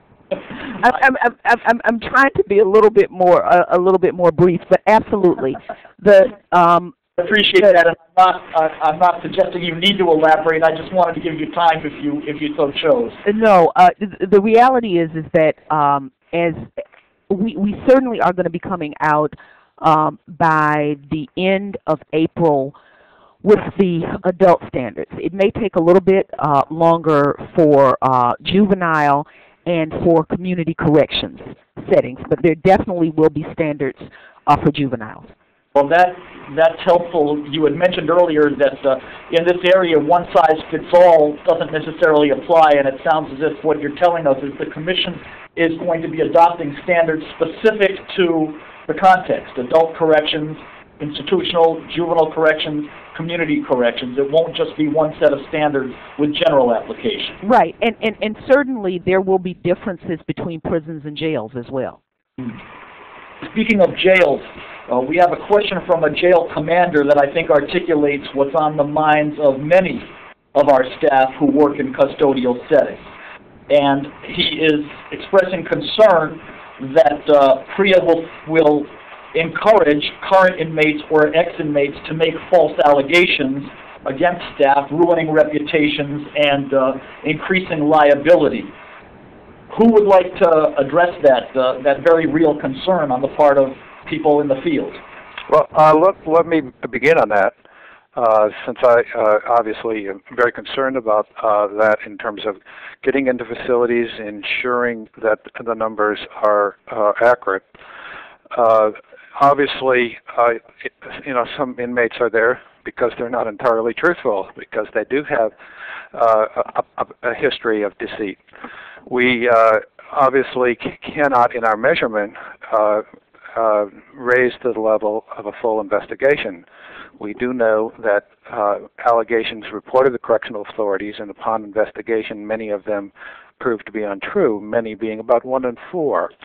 I'm, I'm, I'm, I'm, I'm trying to be a little bit more, a, a little bit more brief, but absolutely. The, um, Appreciate that, and I'm not, I- I'm not suggesting you need to elaborate, I just wanted to give you time if you, if you so chose. No, uh, th- the reality is is that um, as we we certainly are going to be coming out um, by the end of April with the adult standards. It may take a little bit uh, longer for uh, juvenile and for community corrections settings, but there definitely will be standards uh, for juveniles. Well, that, that's helpful. You had mentioned earlier that uh, in this area, one size fits all doesn't necessarily apply, and it sounds as if what you're telling us is the commission is going to be adopting standards specific to the context, adult corrections, institutional, juvenile corrections, community corrections. It won't just be one set of standards with general application. Right, and, and, and certainly there will be differences between prisons and jails as well. Speaking of jails, uh, we have a question from a jail commander that I think articulates what's on the minds of many of our staff who work in custodial settings. And he is expressing concern that uh, PREA will, will encourage current inmates or ex-inmates to make false allegations against staff, ruining reputations and uh, increasing liability. Who would like to address that, uh, that very real concern on the part of people in the field? Well, uh, let, let me begin on that, uh, since I uh, obviously am very concerned about uh, that in terms of getting into facilities, ensuring that the numbers are uh, accurate. Uh, obviously, you know, some inmates are there because they're not entirely truthful, because they do have uh, a, a, history of deceit. We obviously cannot, in our measurement, uh, uh, raise to the level of a full investigation. We do know that uh, allegations reported to correctional authorities, and upon investigation, many of them proved to be untrue. Many being about one in four.